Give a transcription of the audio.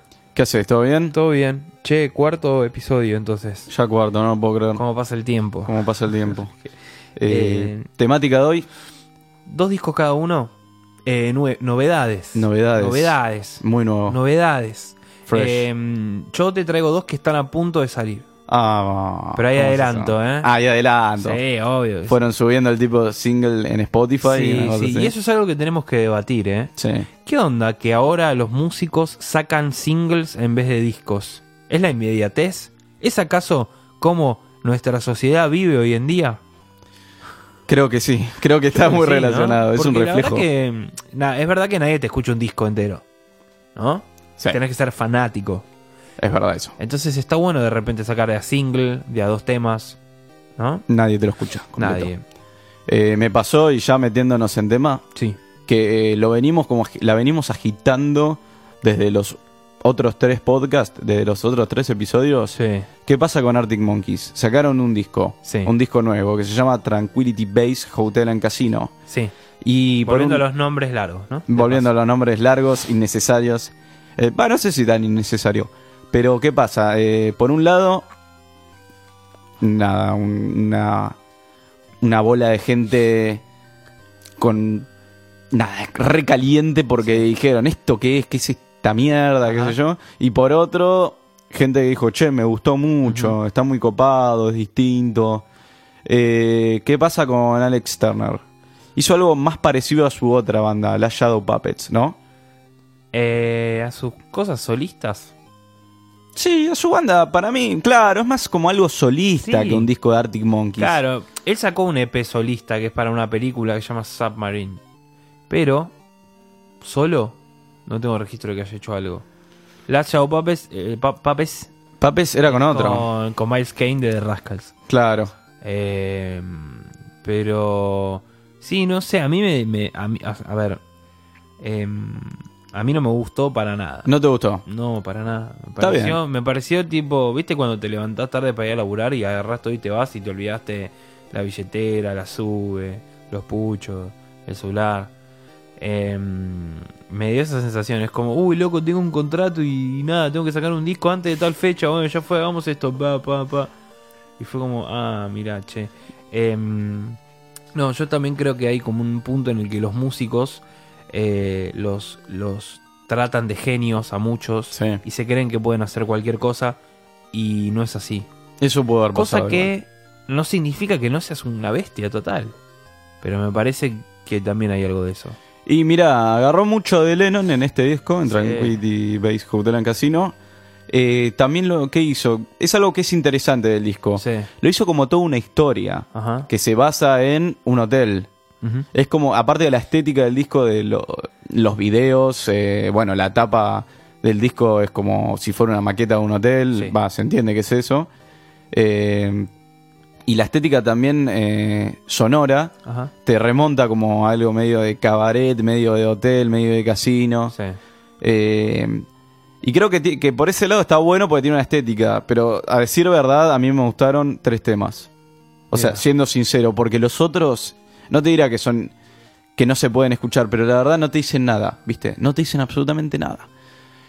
¿Qué haces? ¿Todo bien? ¿Todo bien? Che, cuarto episodio entonces. Ya cuarto, no lo puedo creer ¿Cómo pasa el tiempo? cómo pasa el tiempo. Eh, Eh, temática de hoy, Dos discos cada uno. Eh, nue- novedades. novedades. Novedades. Muy nuevo. Novedades. Fresh. Eh, yo te traigo dos que están a punto de salir. ah, Pero hay ¿cómo se adelanto, llama? ¿eh? Ah, hay adelanto. Sí, obvio. Fueron subiendo el tipo single en Spotify. Sí, una cosa sí, así. Y eso es algo que tenemos que debatir, ¿eh? Sí. ¿Qué onda que ahora los músicos sacan singles en vez de discos? ¿Es la inmediatez? ¿Es acaso como nuestra sociedad vive hoy en día? Creo que sí. Creo que está Creo que muy sí, ¿no? relacionado. Es un Porque la reflejo. verdad que, na, es verdad que nadie te escucha un disco entero, ¿no? Sí, Tenés que ser fanático. Es verdad eso. Entonces está bueno de repente sacar de a single, de a dos temas, ¿no? Nadie te lo escucha. completo. Nadie. Eh, me pasó y ya metiéndonos en tema, Sí. que eh, lo venimos como agi- la venimos agitando desde los otros tres podcasts, desde los otros tres episodios. Sí. ¿Qué pasa con Arctic Monkeys? Sacaron un disco, Sí. un disco nuevo que se llama Tranquility Base Hotel and Casino. Sí. Y Y por volviendo un- a los nombres largos, ¿no? volviendo a los nombres largos, innecesarios. Eh, bah, no sé si tan innecesario. Pero ¿qué pasa? Eh, por un lado, nada, un- una, una bola de gente con nada, recaliente porque dijeron, ¿esto qué es? ¿Qué es esta mierda? ¿Qué Ajá. sé yo? Y por otro, gente que dijo, che, me gustó mucho, está muy copado, es distinto. Eh, ¿Qué pasa con Alex Turner? Hizo algo más parecido a su otra banda, la Shadow Puppets, ¿no? Eh, a sus cosas solistas. Sí, a su banda, para mí, claro, es más como algo solista Sí. que un disco de Arctic Monkeys. Claro, él sacó un EP solista que es para una película que se llama Submarine. Pero, solo, no tengo registro de que haya hecho algo. Last Shadow Puppets, eh, Pu- Puppets Puppets era con otro. Con, con Miles Kane de The Rascals. Claro. Eh, pero. Sí, no sé, a mí me. me- a, mí- a- a ver. eh, a mí no me gustó para nada. ¿No te gustó? No, para nada. Me Está pareció, me pareció tipo. ¿Viste cuando te levantás tarde para ir a laburar y agarrás todo y te vas y te olvidaste la billetera, la sube, los puchos, el celular? Eh, me dio esa sensación. Es como, uy, loco, tengo un contrato y nada, tengo que sacar un disco antes de tal fecha. Bueno, ya fue, hagamos esto, pa, pa, pa. Y fue como, ah, mirá, che. Em, no, yo también creo que hay como un punto en el que los músicos eh, los, los tratan de genios a muchos Sí. y se creen que pueden hacer cualquier cosa y no es así. Eso pudo haber Cosa pasado. igual. que no significa que no seas una bestia total. Pero me parece que también hay algo de eso. Y mira, agarró mucho de Lennon en este disco, en Sí. Tranquility Base Hotel and Casino. Eh, también lo que hizo, es algo que es interesante del disco. Sí. Lo hizo como toda una historia Ajá. que se basa en un hotel. Ujú. Es como, aparte de la estética del disco, de lo- los videos, eh, bueno, la tapa del disco es como si fuera una maqueta de un hotel, Sí. va, se entiende que es eso. Eh, y la estética también eh, sonora Ajá. te remonta como a algo medio de cabaret, medio de hotel, medio de casino. Sí. Eh, y creo que, ti- que por ese lado está bueno porque tiene una estética, pero a decir verdad, a mí me gustaron tres temas. O sea, Mira. siendo sincero, porque los otros, no te dirá que son que no se pueden escuchar, pero la verdad no te dicen nada, ¿viste? No te dicen absolutamente nada.